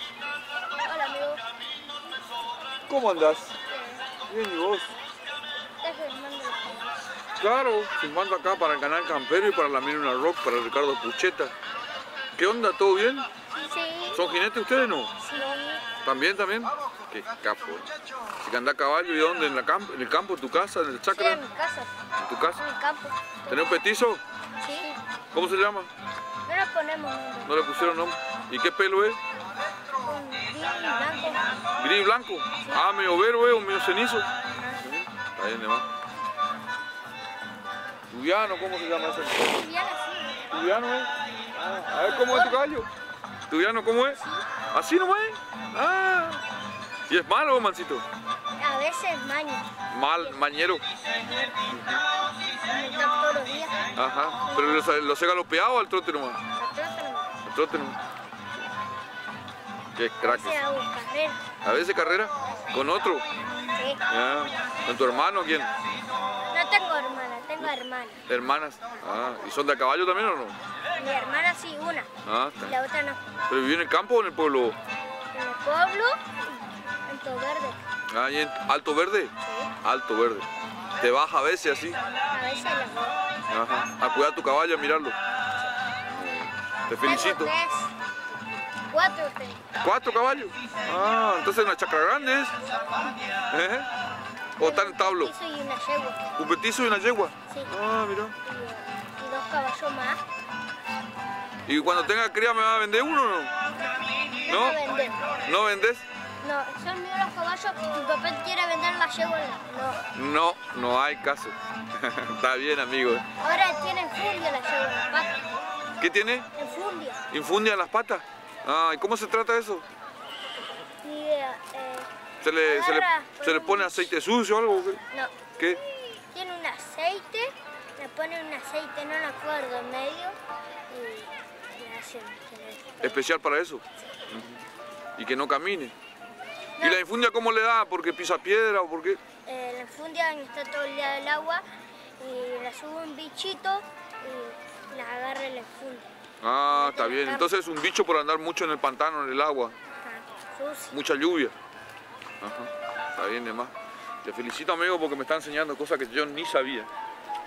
¿cómo andás? Bien, ¿y vos? Claro, filmando acá para el canal Campero y para la Miruna Rock, para Ricardo Pucheta. ¿Qué onda? ¿Todo bien? Sí. ¿Son jinetes ustedes no? Sí. ¿También, también? Qué capo. Si que anda a caballo, ¿y dónde? ¿En, la camp ¿En el campo? ¿En tu casa? ¿En el Sí, chacra? en mi casa. ¿En tu En casa? el campo. ¿Tenés un petizo? Sí. ¿Cómo se llama? No le ponemos nombre. ¿No le pusieron nombre? ¿Y qué pelo es? Gris blanco. ¿Gris y blanco? Ah, medio verde, o medio cenizo. Está bien, demás. Tubiano, ¿cómo se llama ese? Bien así. ¿Tubiano es? Ah, a ver, ¿cómo es tu caballo? ¿Tubiano cómo es? ¿Así nomás es? Ah. ¿Y es malo, mancito? A veces maño. Mal, mañero. Los. Ajá. ¿Pero lo, lo sé galopeado o al trote nomás? La trata no. Al trote nomás. Qué A crack. veces hago carrera. ¿A veces carrera? ¿Con otro? Sí. Ya. ¿Con tu hermano quién? No tengo hermana, tengo hermana. ¿Hermanas? Ah, ¿y son de a caballo también o no? Mi hermana sí, una. Ah, Y la otra no. ¿Pero vive en el campo o en el pueblo? En el pueblo, en todo verde. Ah, ¿y en Alto Verde? Sí. Alto Verde. Te baja a veces así. A veces la voy. Ajá. A cuidar tu caballo, a mirarlo. Te felicito. Cuatro tengo. ¿Cuatro caballos? Ah, entonces una chacra grande es. ¿Eh? ¿O está en el tablo? Un piso y una yegua. ¿Un petizo y una yegua? Sí. Ah, mira. Y, y dos caballos más. ¿Y cuando tenga cría me va a vender uno o no? No, ¿No? ¿No vendés? No, son míos los caballos. Mi papá quiere vender la yegua. No. No, no hay caso. está bien, amigo. Ahora tienen fundia la yegua en las patas. ¿Qué tiene? En fundia. ¿Infundia en las patas? Ah, ¿y cómo se trata eso? Eh, ¿Se le, se le, se pone aceite sucio o algo? No. ¿Qué? Tiene un aceite. Le ponen un aceite, no me acuerdo, en medio. Y le hacen. le- Especial para eso. Ujú. Y que no camine. ¿Y la infundia cómo le da? ¿Porque pisa piedra o por qué? Eh, la infundian, está todo el día del agua y la sube un bichito y la agarra y la infunde. Ah, está bien. Entonces es un bicho por andar mucho en el pantano, en el agua. Mucha lluvia. Ajá. Está bien, demás. Te felicito, amigo, porque me está enseñando cosas que yo ni sabía.